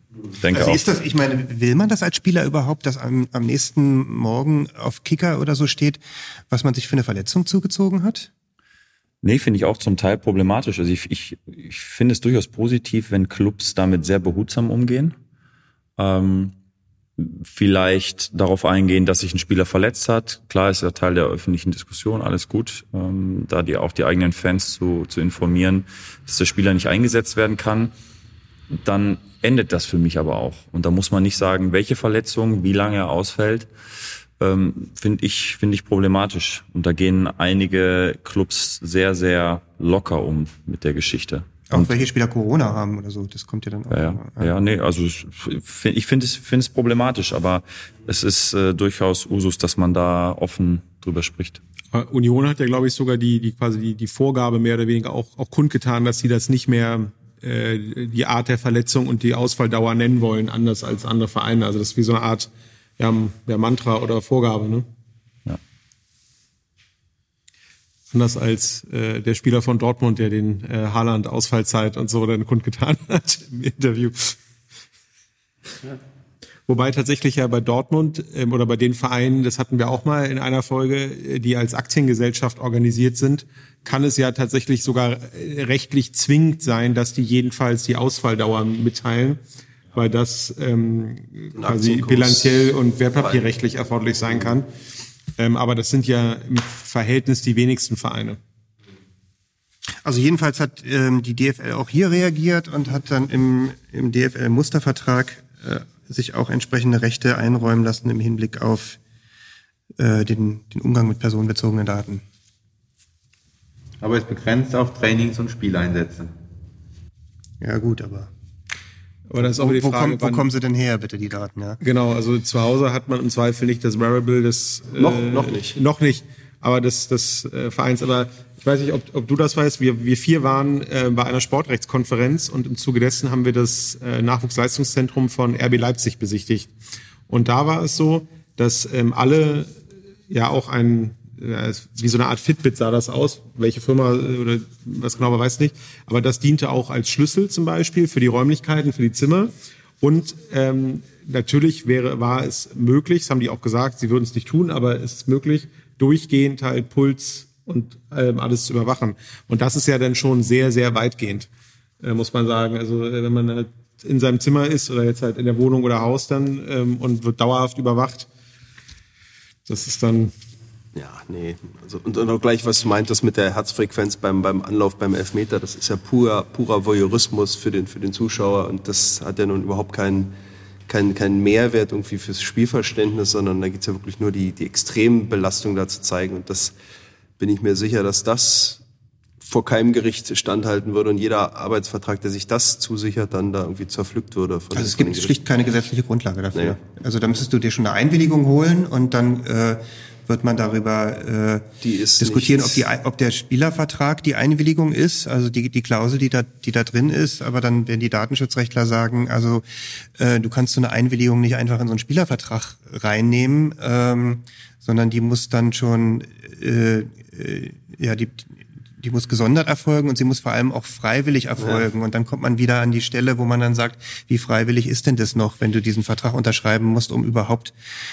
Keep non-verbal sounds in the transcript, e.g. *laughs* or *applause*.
Denke also auch. ist das, ich meine, will man das als Spieler überhaupt, dass am, am nächsten Morgen auf Kicker oder so steht, was man sich für eine Verletzung zugezogen hat? Nee, finde ich auch zum Teil problematisch. Also ich, ich, ich finde es durchaus positiv, wenn Clubs damit sehr behutsam umgehen. Ähm, vielleicht darauf eingehen, dass sich ein Spieler verletzt hat. Klar ist ja Teil der öffentlichen Diskussion, alles gut. Ähm, da die auch die eigenen Fans zu, zu informieren, dass der Spieler nicht eingesetzt werden kann. Dann endet das für mich aber auch. Und da muss man nicht sagen, welche Verletzung, wie lange er ausfällt ähm, finde ich, finde ich problematisch. Und da gehen einige Clubs sehr, sehr locker um mit der Geschichte. Auch welche Spieler Corona haben oder so, das kommt ja dann auch. Ja, ja, ja nee, also ich finde es, finde es problematisch, aber es ist äh, durchaus Usus, dass man da offen drüber spricht. Äh, Union hat ja, glaube ich, sogar die, die quasi die, die Vorgabe mehr oder weniger auch, auch kundgetan, dass sie das nicht mehr äh, die Art der Verletzung und die Ausfalldauer nennen wollen, anders als andere Vereine. Also das ist wie so eine Art ja, ja, Mantra oder Vorgabe, ne? Ja. Anders als äh, der Spieler von Dortmund, der den äh, Haaland Ausfallzeit und so dann kundgetan *laughs* hat im Interview. Wobei tatsächlich ja bei Dortmund ähm, oder bei den Vereinen, das hatten wir auch mal in einer Folge, äh, die als Aktiengesellschaft organisiert sind, kann es ja tatsächlich sogar äh, rechtlich zwingend sein, dass die jedenfalls die Ausfalldauer mitteilen, weil das ähm, quasi bilanziell und wertpapierrechtlich erforderlich sein kann. Ähm, aber das sind ja im Verhältnis die wenigsten Vereine. Also jedenfalls hat ähm, die DFL auch hier reagiert und hat dann im, im DFL-Mustervertrag äh, sich auch entsprechende Rechte einräumen lassen im Hinblick auf äh, den, den Umgang mit personenbezogenen Daten. Aber es begrenzt auf Trainings- und Spieleinsätze. Ja gut, aber Aber das ist auch wo, die wo, Frage, kommen, wo kommen sie denn her, bitte, die Daten? Ja? Genau, also zu Hause hat man im Zweifel nicht das Wearable des äh, Noch- noch nicht. noch nicht, aber des des äh, Vereins. Aber ich weiß nicht, ob, ob du das weißt. Wir wir vier waren äh, bei einer Sportrechtskonferenz und im Zuge dessen haben wir das äh, Nachwuchsleistungszentrum von RB Leipzig besichtigt. Und da war es so, dass ähm, alle ja auch ein wie so eine Art Fitbit sah das aus, welche Firma äh, oder was genau, man weiß nicht. Aber das diente auch als Schlüssel zum Beispiel für die Räumlichkeiten, für die Zimmer. Und ähm, natürlich wäre, war es möglich, das haben die auch gesagt, sie würden es nicht tun, aber es ist möglich, durchgehend halt Puls und ähm, alles zu überwachen. Und das ist ja dann schon sehr, sehr weitgehend, äh, muss man sagen. Also äh, wenn man halt in seinem Zimmer ist oder jetzt halt in der Wohnung oder Haus dann ähm, und wird dauerhaft überwacht, das ist dann Ja, nee. Also, und, und auch gleich, was du meintest mit der Herzfrequenz beim, beim Anlauf beim Elfmeter, das ist ja purer, purer Voyeurismus für den, für den Zuschauer und das hat ja nun überhaupt keinen keinen keinen Mehrwert irgendwie fürs Spielverständnis, sondern da geht's ja wirklich nur die, die Extrembelastung da zu zeigen und das bin ich mir sicher, dass das vor keinem Gericht standhalten würde und jeder Arbeitsvertrag, der sich das zusichert, dann da irgendwie zerpflückt würde. Also es gibt schlicht keine gesetzliche Grundlage dafür. Nee. Also da müsstest du dir schon eine Einwilligung holen und dann äh, wird man darüber äh, diskutieren, ob, die, ob der Spielervertrag die Einwilligung ist, also die, die Klausel, die da, die da drin ist. Aber dann werden die Datenschutzrechtler sagen, also äh, du kannst so eine Einwilligung nicht einfach in so einen Spielervertrag reinnehmen, ähm, sondern die muss dann schon äh, äh, ja die die muss gesondert erfolgen und sie muss vor allem auch freiwillig erfolgen. Ja. Und dann kommt man wieder an die Stelle, wo man dann sagt, wie freiwillig ist denn das noch, wenn du diesen Vertrag unterschreiben musst, um überhaupt